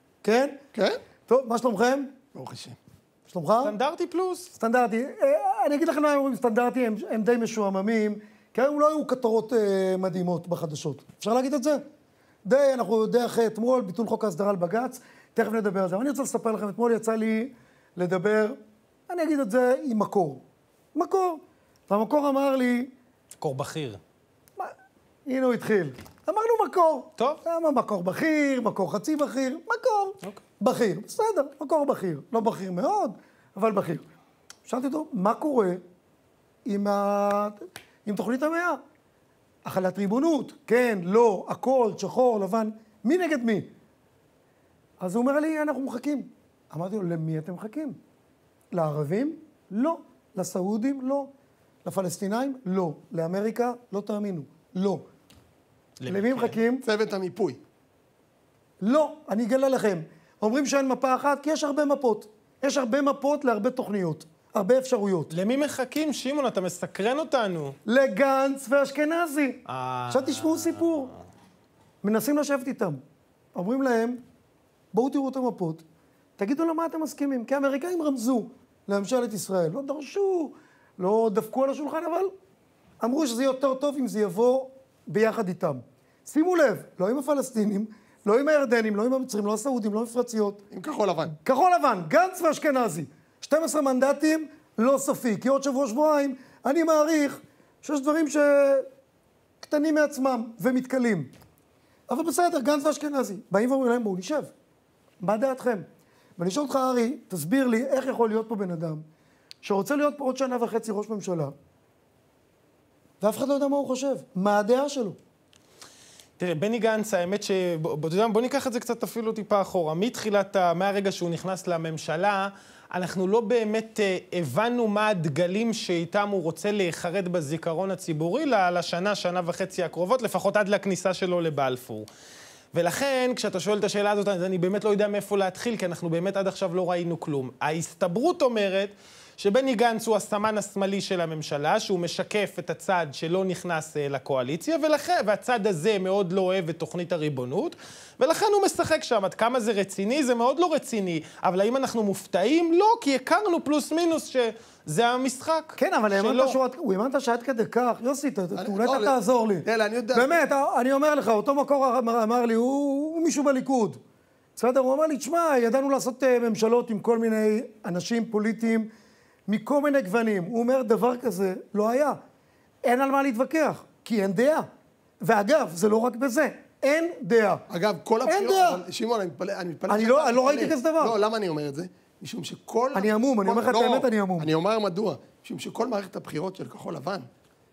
כן? כן. טוב, מה שלומכם? ברוך השם. שלומך? סטנדרטי פלוס. סטנדרטי. אה, אני אגיד לכם למה הם אומרים סטנדרטי, הם, הם די משועממים, כי היום לא היו כותרות אה, מדהימות בחדשות. אפשר להגיד את זה? די, אנחנו די אחרי אתמול, ביטול חוק ההסדרה לבג"ץ, תכף נדבר על זה. אבל אני רוצה לספר לכם, אתמול יצא לי לדבר, אני אגיד את זה עם מקור. מקור. והמקור אמר לי, קור בכיר. מה, הנה הוא התחיל. אמרנו מקור. טוב. למה מקור בכיר, מקור חצי בכיר, מקור. אוקיי. בכיר, בסדר, מקור בכיר. לא בכיר מאוד, אבל בכיר. שאלתי אותו, מה קורה עם, ה... עם תוכנית המאה? החלת ריבונות, כן, לא, הכל, שחור, לבן, מי נגד מי? אז הוא אומר לי, אנחנו מחכים. אמרתי לו, למי אתם מחכים? לערבים? לא. לסעודים? לא. לפלסטינאים? לא. לאמריקה? לא תאמינו. לא. למי כן? מחכים? צוות המיפוי. לא, אני אגלה לכם. אומרים שאין מפה אחת, כי יש הרבה מפות. יש הרבה מפות להרבה תוכניות, הרבה אפשרויות. למי מחכים, שמעון? אתה מסקרן אותנו. לגנץ ואשכנזי. אה. עכשיו תשמעו סיפור. מנסים לשבת איתם. אומרים להם, בואו תראו את המפות, תגידו למה אתם מסכימים. כי האמריקאים רמזו לממשלת ישראל. לא דרשו, לא דפקו על השולחן, אבל אמרו שזה יותר טוב אם זה יבוא ביחד איתם. שימו לב, לא עם הפלסטינים, לא עם הירדנים, לא עם המצרים, לא הסעודים, לא המפרציות. עם כחול לבן. כחול לבן, גנץ ואשכנזי. 12 מנדטים, לא סופי. כי עוד שבוע-שבועיים, אני מעריך שיש דברים שקטנים מעצמם ומתכלים. אבל בסדר, גנץ ואשכנזי. באים ואומרים להם, בואו נשב. מה דעתכם? ואני שואל אותך, ארי, תסביר לי איך יכול להיות פה בן אדם שרוצה להיות פה עוד שנה וחצי ראש ממשלה, ואף אחד לא יודע מה הוא חושב. מה הדעה שלו? תראה, בני גנץ, האמת ש... אתה יודע, בוא ניקח את זה קצת אפילו טיפה אחורה. מתחילת, ה... מהרגע שהוא נכנס לממשלה, אנחנו לא באמת אה, הבנו מה הדגלים שאיתם הוא רוצה להיחרד בזיכרון הציבורי לשנה, שנה וחצי הקרובות, לפחות עד לכניסה שלו לבלפור. ולכן, כשאתה שואל את השאלה הזאת, אני באמת לא יודע מאיפה להתחיל, כי אנחנו באמת עד עכשיו לא ראינו כלום. ההסתברות אומרת שבני גנץ הוא הסמן השמאלי של הממשלה, שהוא משקף את הצד שלא נכנס אה, לקואליציה, ולכן, והצד הזה מאוד לא אוהב את תוכנית הריבונות, ולכן הוא משחק שם. עד כמה זה רציני? זה מאוד לא רציני. אבל האם אנחנו מופתעים? לא, כי הכרנו פלוס מינוס שזה המשחק. כן, אבל. האמנת שהוא עד- הוא האמנת שעד כדי כך, יוסי, אולי לא, אתה ל- תעזור לי. תראה, אני יודע- באמת, אני אומר לך, אותו מקור אמר- אמר לי, הוא הוא מישהו בליכוד. בסדר? הוא אמר לי, תשמע, ידענו לעשות אה, ממשלות עם כל מיני אנשים פוליטיים מכל מיני גוונים. הוא אומר, דבר כזה לא היה. אין על מה להתווכח, כי אין דעה. ואגב, זה לא רק בזה, אין דעה. אגב, כל אין הבחירות... דעה. אבל, שמעון, אני מתפלא... אני מתפלא אני לא- אני לא. ראיתי כזה דבר. לא, למה אני אומר את זה? משום שכל... אני המום, אני אומר לך את לא, האמת, אני המום. אני אומר מדוע. משום שכל מערכת הבחירות של כחול לבן,